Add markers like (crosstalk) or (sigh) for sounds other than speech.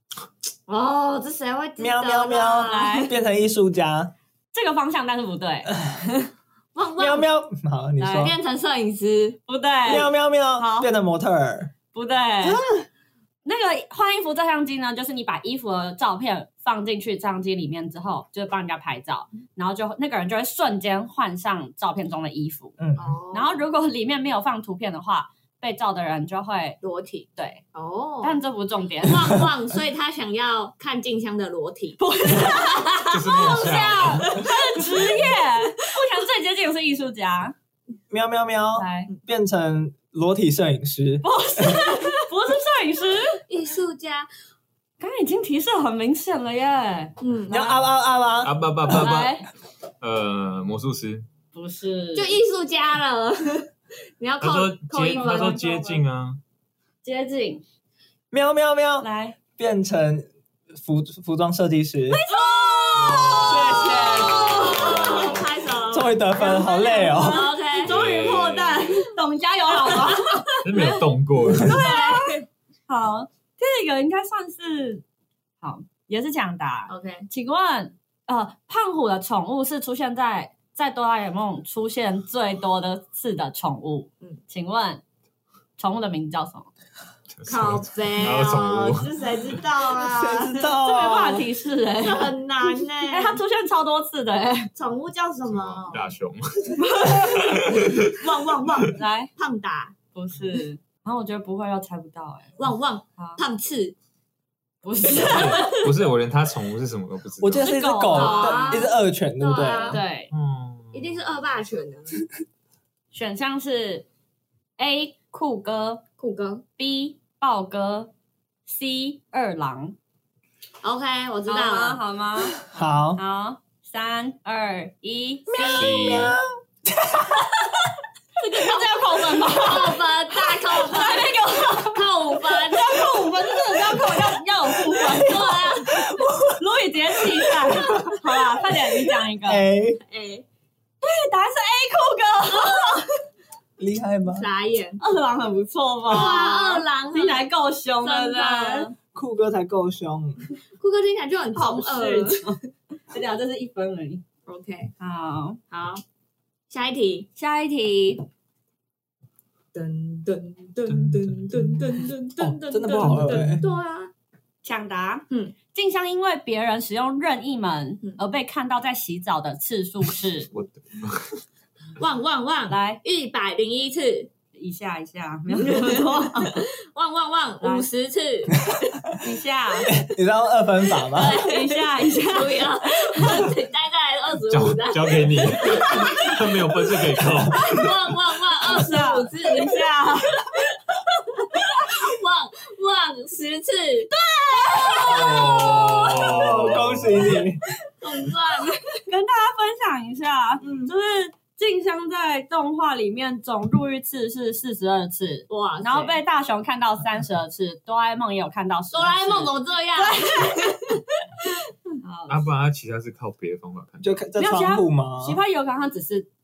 哦，这谁会记得喵啦？喵喵，来变成艺术家，这个方向但是不对，汪喵汪喵，好，你来说，变成摄影师，不对，喵喵好喵，变成模特儿，不对，啊那个换衣服照相机呢，就是你把衣服的照片放进去照相机里面之后，就是帮人家拍照，然后就那个人就会瞬间换上照片中的衣服，嗯，哦然后如果里面没有放图片的话，被照的人就会裸体对，哦。但这不是重点。旺旺，所以他想要看静香的裸体。就是梦想。职业，我想最接近的是艺术家，喵喵哦喵，来，变成裸体摄影师，不是摄影师，艺术家，刚刚已经提示很明显了耶，嗯你，要啊啊啊啊！啊不不不不，来，呃，魔术师，不是，就艺术家了。 (laughs) 你要扣他说扣一接，分，哦他说接近啊，接近，喵喵喵，来，变成服服装设计师，哦拍手。终于得哎分，好累哦！ OK， (laughs) 终于破蛋，董加油好吗？真没有动过。 (laughs) (laughs) 好，这个应该算是好，也是抢答。 OK，啊请问，呃，胖虎的宠物是出现在在哆啦 A 梦出现最多的次的宠物？嗯哦嗯，请问宠物的名字叫什么？靠背还有宠哦物，这谁知道啊？谁知这道没啊？办法提示 (laughs) 哎、这很难呢。哎、它出现超多次的哎、 (laughs) 宠物叫什么？大熊，旺旺旺，来，胖达、不是，然后我觉得不会又猜不到哎、旺旺好、胖次，不是， (laughs) 不是我连他宠物是什么都不知道。我记得是一只是狗狗啊，对一只恶犬，对不对对？啊对，嗯，一定是恶霸犬啊！选项是 A 酷哥酷哥，B 豹哥，C 二郎， ，OK，我知知道了。好吗？啊好，好，三二一， C (laughs) 这个这要扣分 (laughs) 吗？扣分，大扣分，扣五分，要扣五分，这真的是要扣，要要有扣分。对啊，卢宇直接气散。好啦，快点，你讲一个。哎，哎，答案是 A 酷哥，厉害吗？傻眼，二郎很不错哇，吧啊二？郎听起来够凶了，真对的不酷哥才够凶， (laughs) 酷哥听起来就很对？好中二。事， (laughs) 对啊，这是一分而已。 OK，好，好，下一题，下一题，噔噔噔噔噔噔噔哦真的不好喝哎对啊，抢答。嗯，啊静香因为别人使用任意门嗯而被看到在洗澡的次数 (laughs) 是，我的旺旺旺，来一百零一次，一下 (laughs) 一下，没有那么多，旺旺旺，来五十次，一下你知道二分法吗？一下一下，除以 (laughs) 二，啊大概二十五交的，交给你，他没有分数可以扣。旺旺旺，二十五次，一下。旺旺十次，哦哦，恭喜你！总 (laughs) 算跟大家分享一下，嗯，就是静香在动画里面总入狱次是四十二次，哇塞，然后被大雄看到三十二次，哆啦 A 梦也有看到12次。哆啦 A 梦怎么这样？好啊，不然他其他是靠别的方法 (laughs) 看。就看在窗户吗？奇葩有可能他只是，